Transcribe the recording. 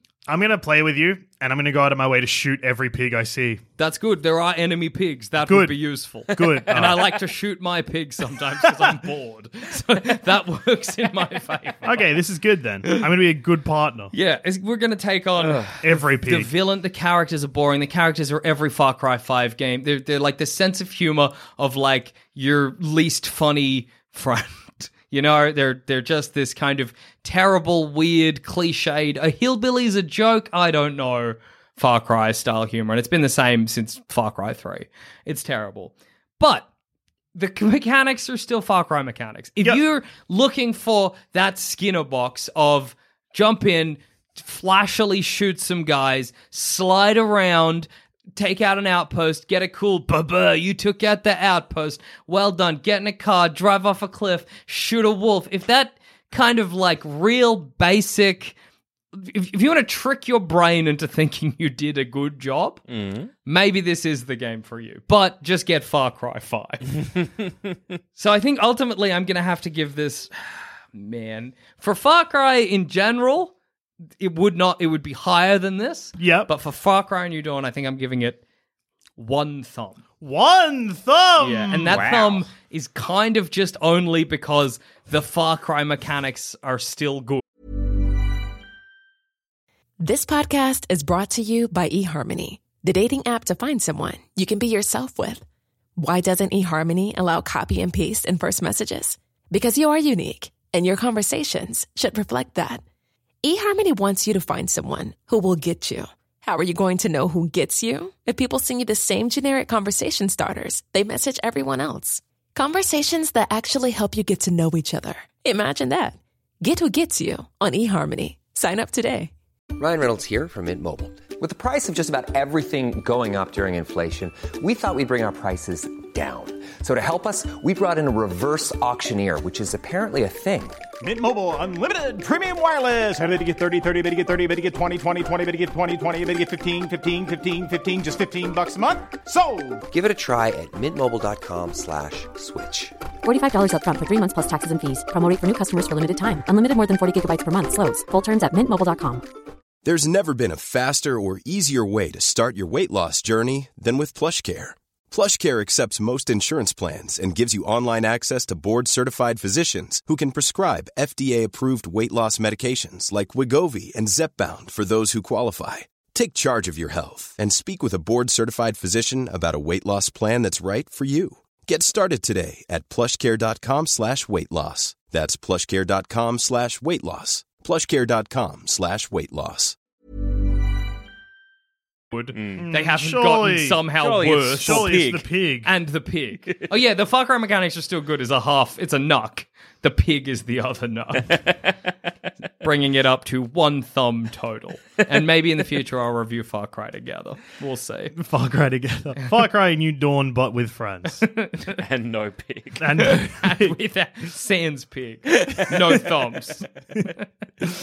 I'm gonna play with you, and I'm gonna go out of my way to shoot every pig I see. that's good there are enemy pigs that would Good. be useful Good. and Uh, i like to shoot my pigs sometimes because i'm bored so that works in my favor okay, this is good then. I'm gonna be a good partner. yeah it's- we're gonna take on Every the pig. villain, the characters are boring. The characters are every Far Cry Five game. They're they're like the sense of humor of like your least funny friend. You know, they're they're just this kind of terrible, weird, cliched. A hillbilly's a joke. I don't know. Far Cry style humor, and it's been the same since Far Cry Three. It's terrible, but the c- mechanics are still Far Cry mechanics. If Yep. you're looking for that Skinner box of jump in, flashily shoot some guys, slide around, take out an outpost, get a cool baba, you took out the outpost, well done, get in a car, drive off a cliff, shoot a wolf. If that kind of like real basic if, if you want to trick your brain into thinking you did a good job, maybe this is the game for you. But just get Far Cry 5. so I think ultimately I'm going to have to give this man for Far Cry in general, it would not it would be higher than this. Yep. But for Far Cry New Dawn, I think I'm giving it one thumb. One thumb. Yeah, and that thumb is kind of just only because the Far Cry mechanics are still good. This podcast is brought to you by eHarmony, the dating app to find someone you can be yourself with. Why doesn't eHarmony allow copy and paste in first messages? Because you are unique and your conversations should reflect that. eHarmony wants you to find someone who will get you. How are you going to know who gets you? If people send you the same generic conversation starters, they message everyone else. Conversations that actually help you get to know each other. Imagine that. Get who gets you on eHarmony. Sign up today. Ryan Reynolds here from Mint Mobile. With the price of just about everything going up during inflation, we thought we'd bring our prices down. So to help us, we brought in a reverse auctioneer, which is apparently a thing. Mint Mobile unlimited premium wireless. Ready to get 30, 30, bet you get 30, bet you get 20, 20, 20, bet you get 20, 20, bet you get 15, 15, 15, 15 just 15 bucks a month. So, Give it a try at mintmobile.com slash switch. $45 upfront for three months plus taxes and fees. Promo rate for new customers for limited time. Unlimited more than 40 gigabytes per month. Slows. Full terms at mintmobile.com. There's never been a faster or easier way to start your weight loss journey than with PlushCare. PlushCare accepts most insurance plans and gives you online access to board-certified physicians who can prescribe FDA-approved weight loss medications like Wigovi and Zepbound for those who qualify. Take charge of your health and speak with a board-certified physician about a weight loss plan that's right for you. Get started today at plushcare.com slash weight loss. That's plushcare.com slash weight loss. Plushcare.com slash weight loss. They haven't Mm, Surely- gotten somehow surely it's worse. still Surely it's Pig. the pig. and the pig. oh yeah, the Far Cry mechanics are still good as a half. It's a knuck. The pig is the other knuck, bringing it up to one thumb total. And maybe in the future I'll review Far Cry together. We'll see. Far Cry together. Far Cry New Dawn, but with friends. and no pig. And With that sans pig, no thumbs.